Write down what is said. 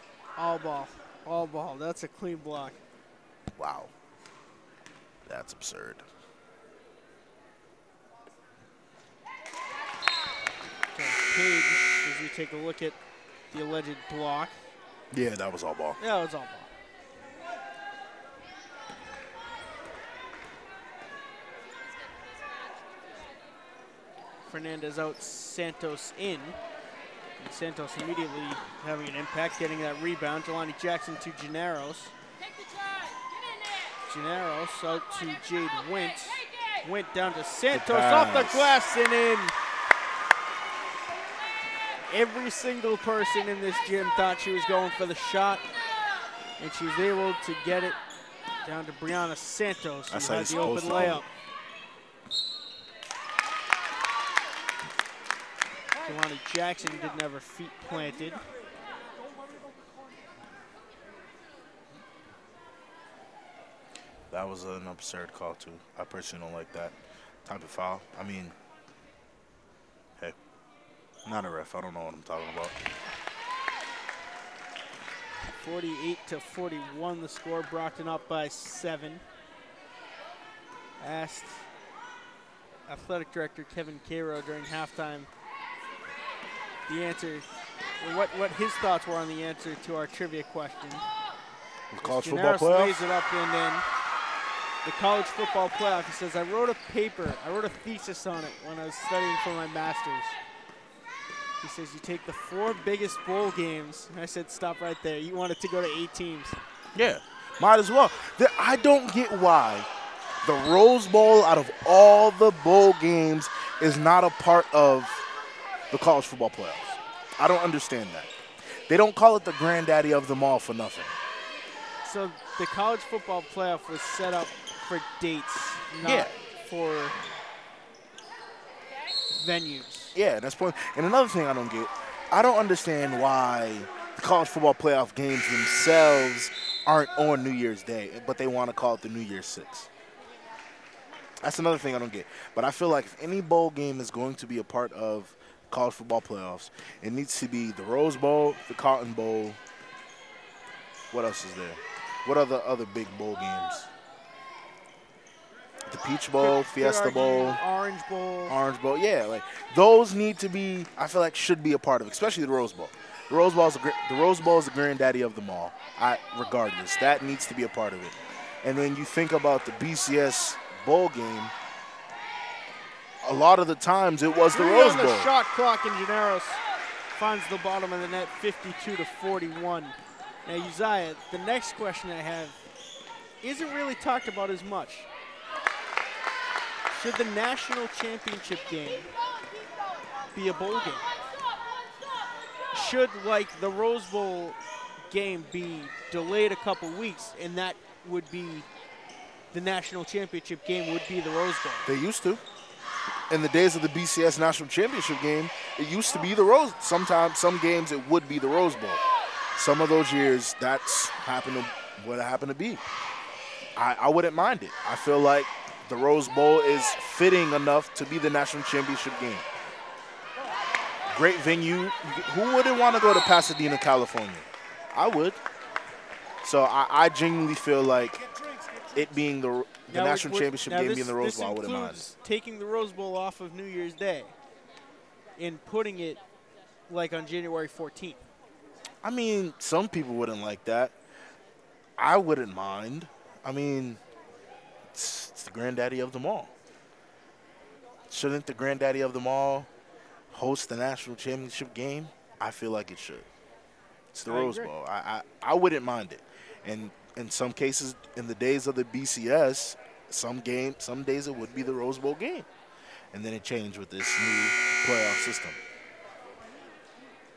All ball. All ball. That's a clean block. Wow. That's absurd. Okay, Page, as we take a look at the alleged block. Yeah, that was all ball. Yeah, it was all ball. Fernandez out, Santos in. And Santos immediately having an impact, getting that rebound. Jelani Jackson to Gennaros. Gennaros out to Jade Wint. Went down to Santos off the pass. glass and in. Every single person in this gym thought she was going for the shot, and she was able to get it down to Brianna Santos, who That's had the open supposed to do it. layup. Jelani Jackson didn't have her feet planted. That was an absurd call too. I personally don't like that type of foul. I mean, not a ref. I don't know what I'm talking about. 48 to 41, the score. Brockton up by seven. Asked athletic director Kevin Cairo during halftime the answer, what, what his thoughts were on the answer to our trivia question. The college football Gennaros lays playoff. it up and then the college football playoff. He says, I wrote a paper, I wrote a thesis on it when I was studying for my master's. He says, you take the four biggest bowl games. And I said, stop right there. You want it to go to eight teams. Yeah, might as well. I don't get why the Rose Bowl, out of all the bowl games, is not a part of the college football playoffs. I don't understand that. They don't call it the granddaddy of them all for nothing. So the college football playoff was set up for dates, not Yeah. for venues. Yeah, that's point. And another thing I don't get, I don't understand why the college football playoff games themselves aren't on New Year's Day, but they want to call it the New Year's Six. That's another thing I don't get. But I feel like if any bowl game is going to be a part of college football playoffs, it needs to be the Rose Bowl, the Cotton Bowl. What else is there? What are the other big bowl games? The Peach Bowl, Fiesta Bowl, Orange Bowl. Orange Bowl. Yeah, like those need to be. I feel like should be a part of, it, especially the Rose Bowl. The Rose Bowl is the, the Rose Bowl is the granddaddy of them all. I regardless, that needs to be a part of it. And then you think about the BCS bowl game. A lot of the times it was the Three Rose on the Bowl. shot clock, in Gennaros finds the bottom of the net, 52 to 41. Now, Uzziah, the next question I have isn't really talked about as much. Should the national championship game be a bowl game? Should, like, the Rose Bowl game be delayed a couple weeks, and that would be the national championship game would be the Rose Bowl? They used to. In the days of the BCS national championship game, it used to be the Rose. Sometimes, some games, it would be the Rose Bowl. Some of those years, that's happened to what it happened to be. I, I wouldn't mind it. I feel like the Rose Bowl is fitting enough to be the national championship game. Great venue. Who wouldn't want to go to Pasadena, California? I would. So I, I genuinely feel like it being the, the Now, national championship game this- being the Rose Bowl, I wouldn't mind. Taking the Rose Bowl off of New Year's Day and putting it like on January 14th. I mean, some people wouldn't like that. I wouldn't mind. I mean, it's, it's the granddaddy of them all. Shouldn't the granddaddy of them all host the national championship game? I feel like it should. It's the I Rose agree. Bowl. I, I I wouldn't mind it. And in some cases, in the days of the BCS, some game, some days it would be the Rose Bowl game, and then it changed with this new playoff system.